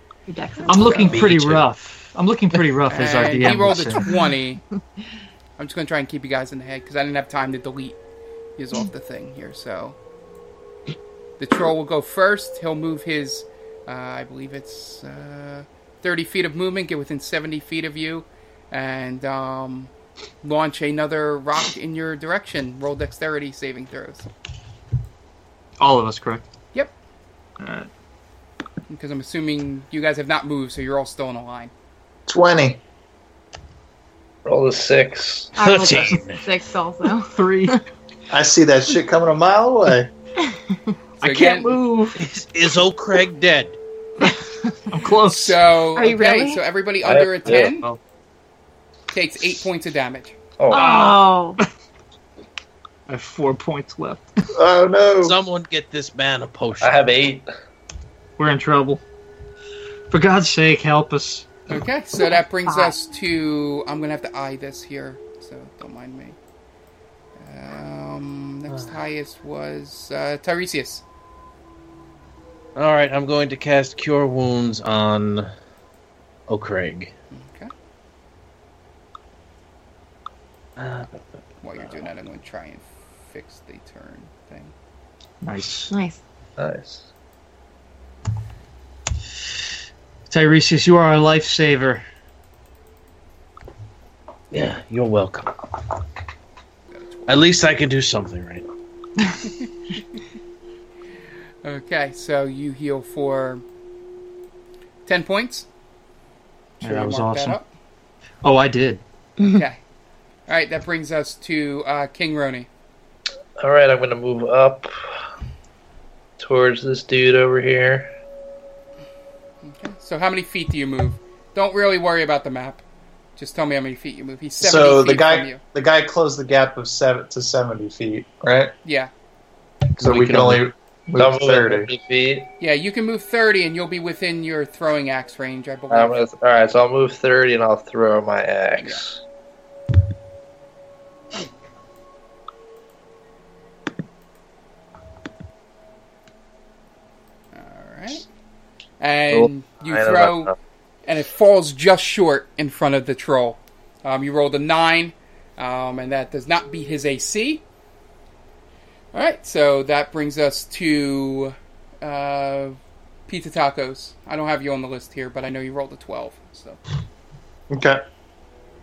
deck's I'm looking Me pretty too. rough. I'm looking pretty rough as our And he DM. rolled would a say. twenty. I'm just gonna try and keep you guys in the head because I didn't have time to delete his off the thing here. So the troll will go first. He'll move his, uh, I believe it's uh, 30 feet of movement, get within 70 feet of you, and um, launch another rock in your direction. Roll dexterity saving throws All of us, correct? Yep. Alright. because I'm assuming you guys have not moved, so you're all still in a line. twenty. Roll a six. I rolled a six also. Three. I see that shit coming a mile away. So I again- can't move. Is, is old Craig dead? I'm close. So Are you okay, really? so everybody I- under a yeah. ten Oh. takes eight points of damage. Oh, Ah. Oh, I have four points left. Oh no. Someone get this man a potion. I have eight. We're in trouble. For God's sake, help us. Okay, so that brings Five. us to I'm gonna have to eye this here, so don't mind me. Um, next highest was uh, Tiresias. All right, I'm going to cast Cure Wounds on O'Craig. Okay, Ah, while you're doing that, I'm gonna try and fix the turn thing. Nice. nice. Nice. Tiresias, you are a lifesaver. Yeah, you're welcome. At least I can do something right. Okay, so you heal for ten points. Yeah, Sure that you was marked awesome. up? Oh, I did. Okay. All right, that brings us to uh, King Roni. All right, I'm gonna move up towards this dude over here. Okay. So how many feet do you move? Don't really worry about the map. Just tell me how many feet you move. He's 70 So feet the from you. guy the guy closed the gap of seven to seventy feet, right? Yeah. So We we, can can only I'm move moving thirty. 50 feet. Yeah, you can move 30 and you'll be within your throwing axe range, Uh, I believe. I'm gonna, all right, so I'll move 30 and I'll throw my axe. All right. And you I don't throw know. and it falls just short in front of the troll. Um, you rolled a 9 um, and that does not beat his AC. All right. So that brings us to uh, Pizza Tacos. I don't have you on the list here, but I know you rolled a 12. So Okay.